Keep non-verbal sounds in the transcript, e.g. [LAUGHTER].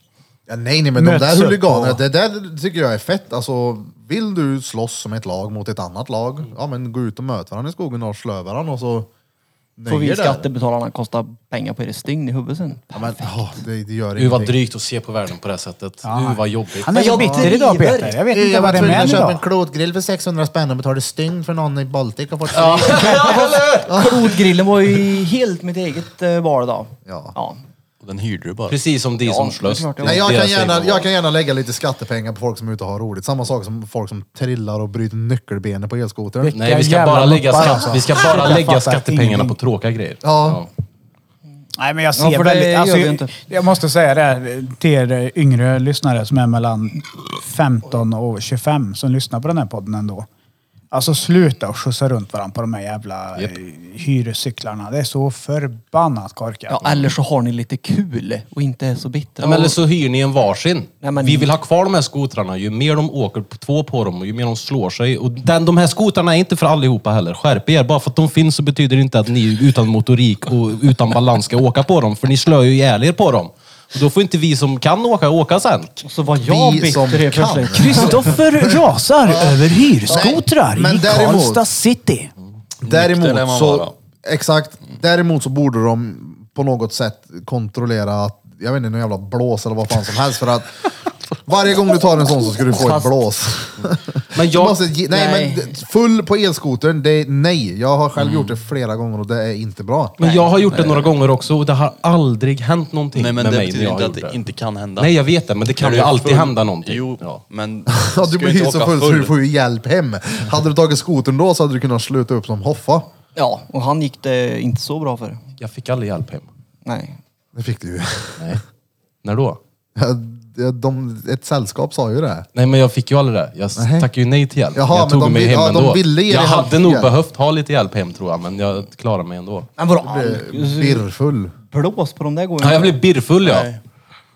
Ja, nej, nej, men de Möts där upp huliganerna, och- det där tycker jag är fett. Alltså, vill du slåss som ett lag mot ett annat lag, ja men gå ut och möt varandra i skogen och slö varandra och så Får vi Nöjer det? skattebetalarna kosta pengar på er stygn i huvudet sen? Ja, men, åh, det, det gör Du var ingenting. drygt att se på världen på det här sättet. Du var jobbigt. Han är så jag bitter idag driver. Peter. Jag vet inte Jag var vad det är med tvungen han att köpa en idag. klotgrill för 600 spänn och betalade stygn för någon i Baltic och fått ja. Klotgrillen var ju helt mitt eget eh, val idag. Ja. Och den hyrde du bara. Precis som de som slös. det är klart det var. Nej, jag, kan Deras gärna, egna jag kan gärna lägga lite skattepengar på folk som är ute och har roligt. Samma sak som folk som trillar och bryter nyckelbenet på elskotern. Nej, vi ska Jävla bara lägga, loppar, skatt, alltså. vi ska bara lägga fattar skattepengarna på ingenting. tråkiga grejer. Ja. Nej, men jag Ja, ser för det väldigt... gör Alltså, vi inte. Jag måste säga det här till er yngre lyssnare som är mellan 15 och 25 som lyssnar på den här podden ändå. Alltså sluta och skjutsa runt varandra på de här jävla yep. hyrescyklarna. Det är så förbannat korkat. Ja, eller så har ni lite kul och inte är så bittra. Ja, men eller så hyr ni en varsin. Nej, men- Vi vill ha kvar de här skotrarna. Ju mer de åker på- två på dem och ju mer de slår sig. Och den, de här skotrarna är inte för allihopa heller. Skärp er. Bara för att de finns så betyder det inte att ni utan motorik och utan balans ska åka på dem. För ni slår ju ihjäl er på dem. Och då får inte vi som kan åka, åka sen. så var jag Vi som bitter helt kan. plötsligt. Kristoffer [LAUGHS] rasar över hyrskotrar Nej, men i däremot- Karlstad city. Nykter lär man Däremot vara. så, exakt, däremot så borde de på något sätt kontrollera att, jag vet inte, någon jävla blås eller vad fan som helst för att varje gång du tar en sån så ska du få ett Fast- blås. Men Du jag, måste, ge- nej, Nej. men full på elskotern, det är nej. Jag har själv gjort det flera gånger och det är inte bra. men jag har gjort det några gånger också och det har aldrig hänt någonting Nej men med det mig när betyder jag har inte att gjort det det. inte kan hända. Nej, jag vet det. Men det kan När ju du är alltid full- hända någonting. Jo, [LAUGHS] Ja. men... Ja, ska du blir inte så åka full, så du får ju hjälp hem. Hade du tagit skotern då så hade du kunnat sluta upp som Hoffa. Ja, och han gick det inte så bra för. Jag fick aldrig hjälp hem. Nej. Det fick du ju. [LAUGHS] Nej. När då? Ja, det- De, ett sällskap sa ju det. Nej men jag fick ju aldrig det. Jag s- Nej. tackade ju nej till hjälp. Jaha, jag men tog de mig vill- hem ja, de ändå. ville ge jag dig hade hjälp. nog behövt ha lite hjälp hem tror jag, men jag klarade mig ändå. Men vadå? Birrfull. Blås på de där går ju Ja, jag inte. blev birrfull ja.